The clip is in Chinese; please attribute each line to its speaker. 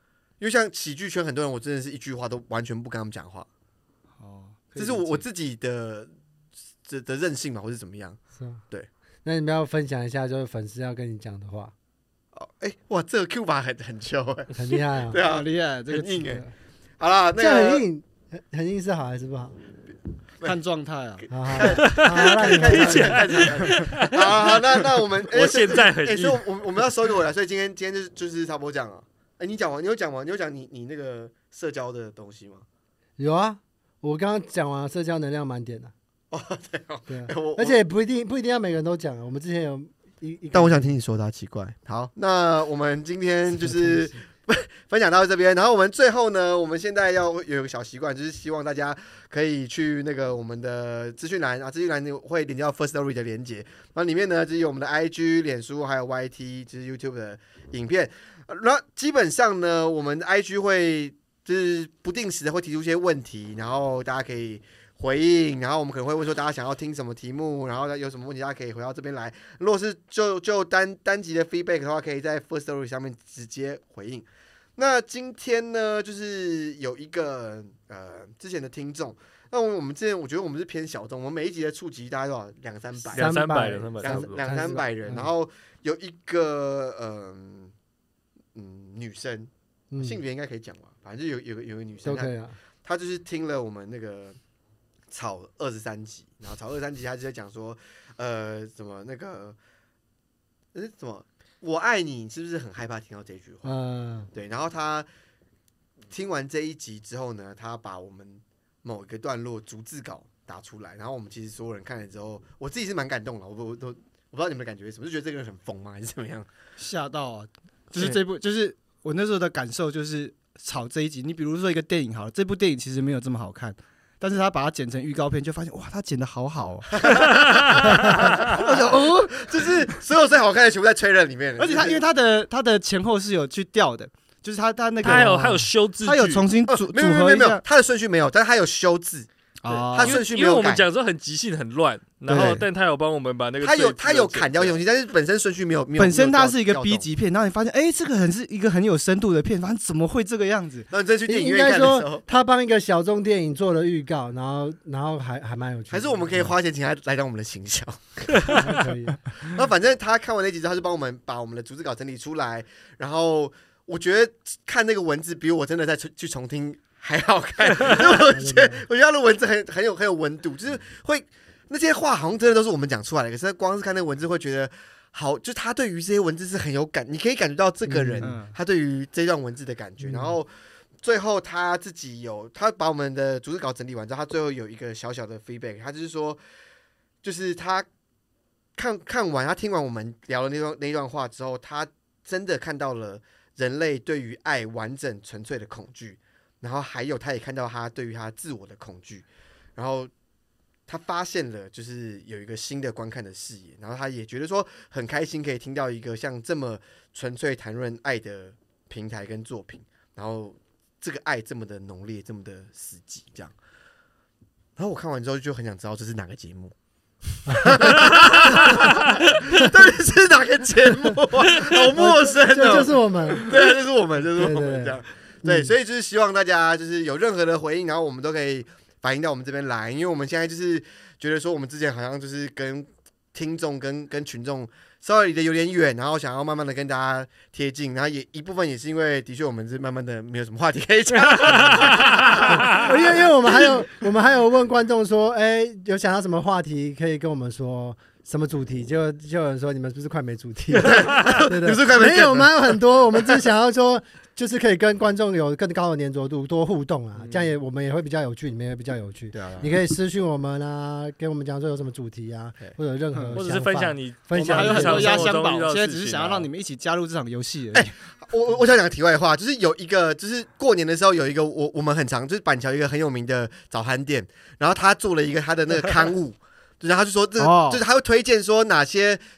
Speaker 1: 因为像喜剧圈很多人，我真的是一句话都完全不跟他们讲话，
Speaker 2: 哦，可以
Speaker 1: 这是我
Speaker 2: 理解
Speaker 1: 我自己的的的任性嘛，或是怎么样？
Speaker 3: 是啊，
Speaker 1: 对。
Speaker 3: 那你们要分享一下，就是粉丝要跟你讲的话，
Speaker 1: 哦，哎、哇，这个 Q 吧很很秋哎、
Speaker 3: 很厉害啊。
Speaker 1: 对
Speaker 2: 好
Speaker 1: 啊，
Speaker 2: 厉害，这个
Speaker 1: 很硬
Speaker 2: 词
Speaker 1: 哎、好啦，
Speaker 3: 这
Speaker 1: 那
Speaker 3: 样
Speaker 1: 个
Speaker 3: 很硬，很很硬是好还是不好？
Speaker 2: 看状态啊。
Speaker 3: 好好， 好，那你
Speaker 1: 看
Speaker 3: 们
Speaker 1: 一起来，好好，好那那我们，哎
Speaker 4: 我现在很
Speaker 1: 哎、
Speaker 4: 硬
Speaker 1: 所以我们我们要收尾了，所以今天今天就是就是差不多这样了。哎、你讲完，你有讲完，你有讲你你那个社交的东西吗？
Speaker 3: 有啊。我刚刚讲完社交能量满点的，
Speaker 1: 哦，对哦，
Speaker 3: 对啊
Speaker 1: 哎，我
Speaker 3: 而且也不一定不一定要每个人都讲啊。我们之前有一一个，
Speaker 1: 但我想听你说的啊，奇怪。好，那我们今天就是。分享到这边，然后我们最后呢，我们现在要有一个小习惯，就是希望大家可以去那个我们的资讯栏啊，资讯栏会连接到 First Story 的连接，那里面呢就是有我们的 IG、脸书还有 YT，就是 YouTube 的影片。呃那基本上呢，我们 IG 会就是不定时的会提出一些问题，然后大家可以回应，然后我们可能会问说大家想要听什么题目，然后有什么问题大家可以回到这边来。如果是就就单单集的 feedback 的话，可以在 First Story 上面直接回应。那今天呢，就是有一个呃之前的听众，那我们之前我觉得我们是偏小众，我们每一集的触及大概多少两三百，
Speaker 4: 两三
Speaker 3: 300
Speaker 4: 百两三百差
Speaker 1: 两
Speaker 4: 不多，
Speaker 1: 两三百人，
Speaker 3: 嗯
Speaker 1: 然后有一个嗯嗯女生，
Speaker 3: 嗯，
Speaker 1: 性别应该可以讲吧，反正就有有个有个女
Speaker 3: 都
Speaker 1: 生，
Speaker 3: 可
Speaker 1: 她
Speaker 3: 以啊。
Speaker 1: 她就是听了我们那个草二十三集，然后草二十三集她就在讲说，呃，怎么那个，呃，怎么我爱你，你是不是很害怕听到这句话？
Speaker 3: 嗯，
Speaker 1: 对，然后她听完这一集之后呢，她把我们某一个段落逐字稿打出来，然后我们其实所有人看了之后，我自己是蛮感动的，我不我都。我不知道你们的感觉是什么，就觉得这个人很疯吗，还是怎么样？
Speaker 2: 吓到啊！就是这部，就是我那时候的感受，就是炒这一集。你比如说一个电影好了，这部电影其实没有这么好看，但是他把它剪成预告片，就发现哇，他剪的好好哦，
Speaker 1: 我想，哦，就是所有最好看的全部在吹人里面了。
Speaker 2: 而且他因为他的他的前后是有去调的，就是他他那个
Speaker 4: 他还有还有修字句，
Speaker 2: 他有重新
Speaker 1: 呃
Speaker 2: 组
Speaker 1: 没
Speaker 2: 组
Speaker 1: 有没有没
Speaker 2: 合
Speaker 1: 有
Speaker 2: 一
Speaker 1: 没有
Speaker 2: 下，
Speaker 1: 他的顺序没有，但是他有修字，
Speaker 2: 啊
Speaker 1: 他
Speaker 4: 因
Speaker 1: 是
Speaker 4: 为
Speaker 1: 顺序没
Speaker 4: 因
Speaker 1: 有
Speaker 4: 为我们
Speaker 1: 改
Speaker 4: 讲说很即兴很乱，然后
Speaker 1: 对
Speaker 4: 但他有帮我们把那个
Speaker 1: 他有
Speaker 4: 最
Speaker 1: 他有砍掉一些东西，但是本身顺序没有没有。
Speaker 2: 本身
Speaker 1: 没有
Speaker 2: 它
Speaker 1: 调
Speaker 2: 是一个
Speaker 1: 调
Speaker 2: B
Speaker 1: 动
Speaker 2: 级片，然后你发现哎、诶这个很是一个很有深度的片，反正怎么会这个样子？
Speaker 1: 然后你再去电影
Speaker 3: 应
Speaker 1: 院
Speaker 3: 该
Speaker 1: 看的时
Speaker 3: 说
Speaker 1: 候，
Speaker 3: 他帮一个小众电影做了预告，然后然后还还蛮有趣的。
Speaker 1: 还是我们可以花钱请他来当我们的行销。
Speaker 3: 可以啊，
Speaker 1: 然后反正他看完那集之后，他就帮我们把我们的逐字稿整理出来，然后我觉得看那个文字比我真的再去去重听还好 看，因为 我觉得我觉得他的文字很很有很有温度，就是会那些话好像真的都是我们讲出来的，可是光是看那个文字会觉得。好，就他对于这些文字是很有感，你可以感觉到这个人、
Speaker 2: 嗯嗯
Speaker 1: 他对于这段文字的感觉，然后最后他自己有，他把我们的逐字稿整理完之后，他最后有一个小小的 feedback，他就是说，就是他看看完，他听完我们聊的那段那段话之后，他真的看到了人类对于爱完整纯粹的恐惧，然后还有他也看到他对于他自我的恐惧，然后他发现了就是有一个新的观看的视野，然后他也觉得说很开心可以听到一个像这么纯粹谈论爱的平台跟作品，然后这个爱这么的浓烈，这么的实际，这样。然后我看完之后就很想知道这是哪个节目， 到底是哪个节目啊、好陌生
Speaker 3: 这
Speaker 1: 哦、
Speaker 3: 就是我们，
Speaker 1: 对，这是我们，这是我
Speaker 3: 对
Speaker 1: 们
Speaker 3: 对
Speaker 1: 这样。对，
Speaker 3: 嗯
Speaker 1: 所以就是希望大家就是有任何的回应，然后我们都可以反映到我们这边来，因为我们现在就是觉得说我们之前好像就是跟听众跟跟群众稍微离得有点远，然后想要慢慢的跟大家贴近，然后也一部分也是因为的确我们是慢慢的没有什么话题可以讲，
Speaker 3: 因为因为我们还有我们还有问观众说，哎，有想要什么话题可以跟我们说。什么主题？就就有人说你们是不是快没主 题？对
Speaker 1: 不
Speaker 3: 对，
Speaker 1: 是快没
Speaker 3: 没有，我们还有很多，我们只是想要说，就是可以跟观众有更高的粘着度，多互动
Speaker 4: 嗯
Speaker 3: 啊，这样也我们也会比较有趣，你们也比较有趣。
Speaker 1: 对啊
Speaker 3: 你可以私讯我们啊，给我们讲说有什么主题啊
Speaker 1: 对，
Speaker 3: 或者任何
Speaker 4: 嗯或者是
Speaker 3: 想
Speaker 4: 分
Speaker 3: 法
Speaker 4: 享你
Speaker 3: 分
Speaker 2: 我
Speaker 3: 享
Speaker 2: 们还有
Speaker 3: 一
Speaker 2: 很
Speaker 3: 下
Speaker 2: 多压
Speaker 4: 我们日常生
Speaker 2: 箱
Speaker 4: 活中遇
Speaker 2: 宝
Speaker 4: 到，的
Speaker 2: 现在只
Speaker 4: 事
Speaker 2: 是
Speaker 4: 情
Speaker 2: 想要
Speaker 4: 啊
Speaker 2: 让你们一起加入这场游戏而已。
Speaker 1: 我我我想讲题外话，就是有一个，就是过年的时候有一个我我们很常就是板桥一个很有名的早餐店，然后他做了一个他的那个刊物，就是他就说这、
Speaker 2: 哦
Speaker 1: 就是他会推荐说哪些。